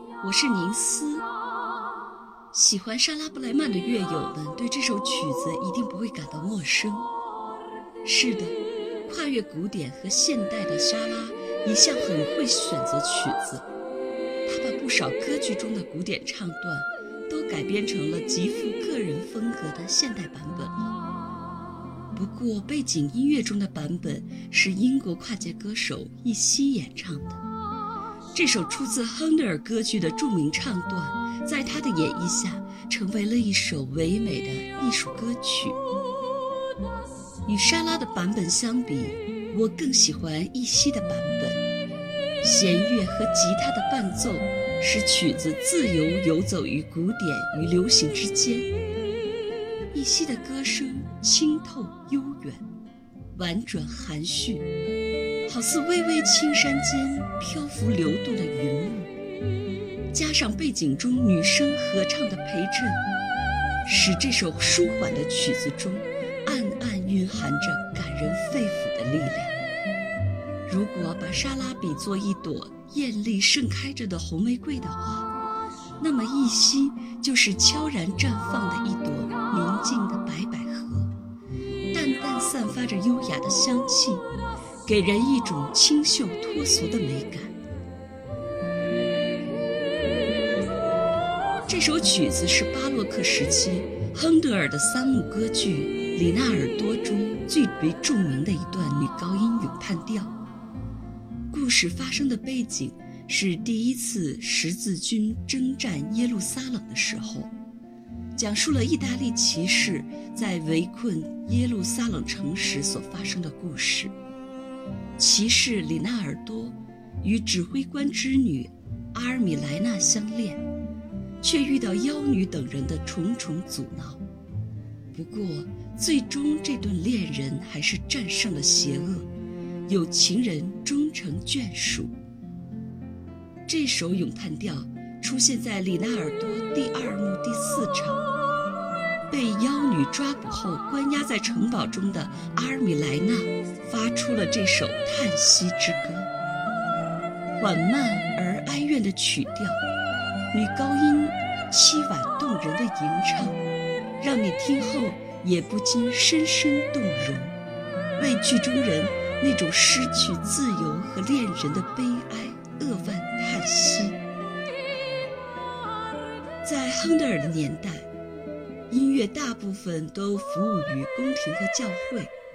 我是宁思。喜欢莎拉布莱曼的乐友们对这首曲子一定不会感到陌生。是的，跨越古典和现代的莎拉一向很会选择曲子，她把不少歌剧中的古典唱段都改编成了极富个人风格的现代版本了。不过，背景音乐中的版本是英国跨界歌手易西演唱的。这首出自亨德尔歌剧的著名唱段，在他的演绎下，成为了一首唯美的艺术歌曲。与莎拉的版本相比，我更喜欢易西的版本。弦乐和吉他的伴奏，使曲子自由游走于古典与流行之间。易西的歌声清透悠远，婉转含蓄。好似巍巍青山间漂浮流动的云雾，加上背景中女声合唱的陪衬，使这首舒缓的曲子中暗暗蕴含着感人肺腑的力量。如果把莎拉比作一朵艳丽盛开着的红玫瑰的话，那么一夕就是悄然绽放的一朵宁静的白百合，淡淡散发着优雅的香气。给人一种清秀脱俗的美感。这首曲子是巴洛克时期亨德尔的三幕歌剧《里纳尔多》中最为著名的一段女高音咏叹调。故事发生的背景是第一次十字军征战耶路撒冷的时候，讲述了意大利骑士在围困耶路撒冷城时所发生的故事。骑士里纳尔多与指挥官之女阿尔米莱娜相恋，却遇到妖女等人的重重阻挠。不过，最终这对恋人还是战胜了邪恶，有情人终成眷属。这首咏叹调出现在里纳尔多第二幕第四场。被妖女抓捕后关押在城堡中的阿尔米莱娜发出了这首叹息之歌，缓慢而哀怨的曲调，女高音凄婉动人的吟唱，让你听后也不禁深深动容，为剧中人那种失去自由和恋人的悲哀扼腕叹息。在亨德尔的年代。音乐大部分都服务于宫廷和教会，